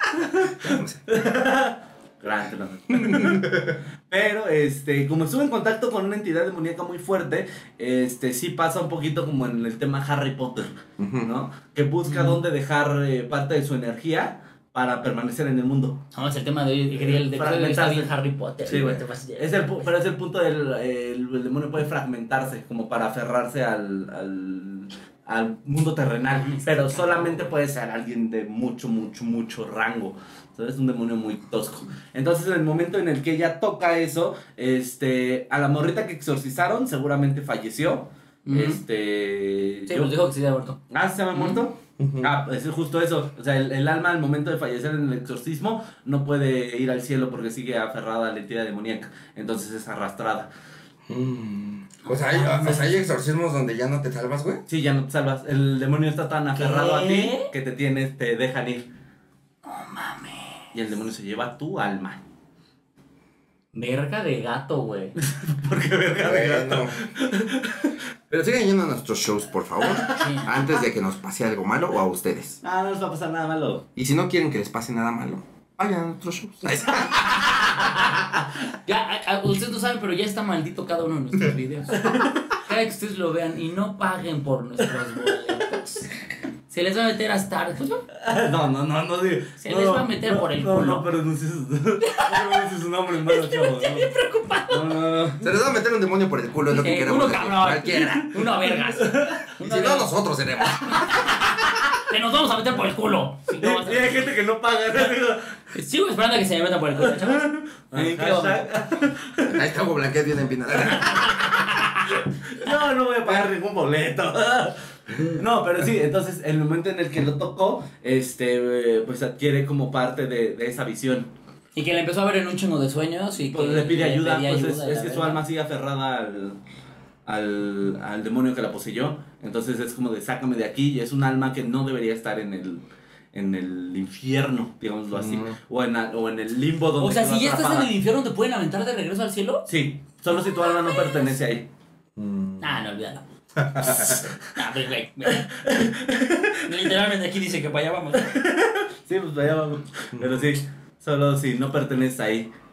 Grande, no. Pero, este, como estuve en contacto con una entidad demoníaca muy fuerte, este, sí pasa un poquito como en el tema Harry Potter, ¿no? Que busca dónde dejar eh, parte de su energía para permanecer en el mundo. No, es el tema de hoy. que El de que está Fragmentarse. bien Harry Potter. Sí, güey. te vas a- pues. Es el, pu- pero es el punto del el, el demonio puede fragmentarse, como para aferrarse al, al, al mundo terrenal. Pero solamente puede ser alguien de mucho, mucho, mucho rango. Entonces es un demonio muy tosco. Entonces en el momento en el que ella toca eso, este, a la morrita que exorcizaron seguramente falleció. Ujú. Este... Sí, yo- nos dijo que sí de aborto. Ah, ¿se me ha muerto? Ujú. Ah, pues es justo eso. O sea, el, el alma al momento de fallecer en el exorcismo no puede ir al cielo porque sigue aferrada a la entidad demoníaca. Entonces es arrastrada. Mm. Pues hay, Ah, pues hay exorcismos donde ya no te salvas, güey. Sí, ya no te salvas. El demonio está tan aferrado ¿Qué? a ti que te tienes, te dejan ir. No mames. Y el demonio se lleva tu alma. Verga de gato, güey. Porque verga de gato. Bueno. Pero sigan yendo a nuestros shows, por favor. Sí. Antes de que nos pase algo malo o a ustedes. Ah, no les va a pasar nada malo. Y si no quieren que les pase nada malo, vayan a nuestros shows. Ya, a- a- ustedes no saben, pero ya está maldito cada uno de nuestros videos. Cada que ustedes lo vean y no paguen por nuestros boletos. Se les va a meter hasta tarde. Pues, no. No, no, no, no. sí. Se No, les va a meter por el no, culo. Este No, pero no sé su, no pronuncies su nombre, hermano, chavo. no. No, no, no. Se les va a meter un demonio por el culo, es lo que Eh, queramos. uno decir. cabrón. Cualquiera. Uno vergas. Y Uno si no, vergas. nosotros seremos. Te nos vamos a meter por el culo. Si no, vas a- Y hay gente que no paga. ¿no? Sigo esperando a que se me metan por el culo, chavos. ¿En qué Hashtag- Ahí está, Blanquet bien empinada. No, no voy a pagar ningún boleto. No, pero sí, entonces el momento en el que lo tocó, este, eh, pues adquiere como parte de, de esa visión. Y que le empezó a ver en un chingo de sueños y que Pues le pide ayuda, pedía pues es, ayuda, es la que su verga. alma sigue aferrada al, al, al demonio que la poseyó. Entonces es como de sácame de aquí y es un alma que no debería estar en el, en el infierno, digámoslo así. Mm. O, en, a- o en el limbo donde... O sea, quedó si ya estás en atrapada. el infierno, ¿te pueden aventar de regreso al cielo? Sí, solo si tu alma no pertenece ahí. Ah, no, olvídalo. Ah, pues, güey, mira. Literalmente aquí dice que para allá vamos. Sí, pues allá vamos. Pero sí, solo si no perteneces ahí.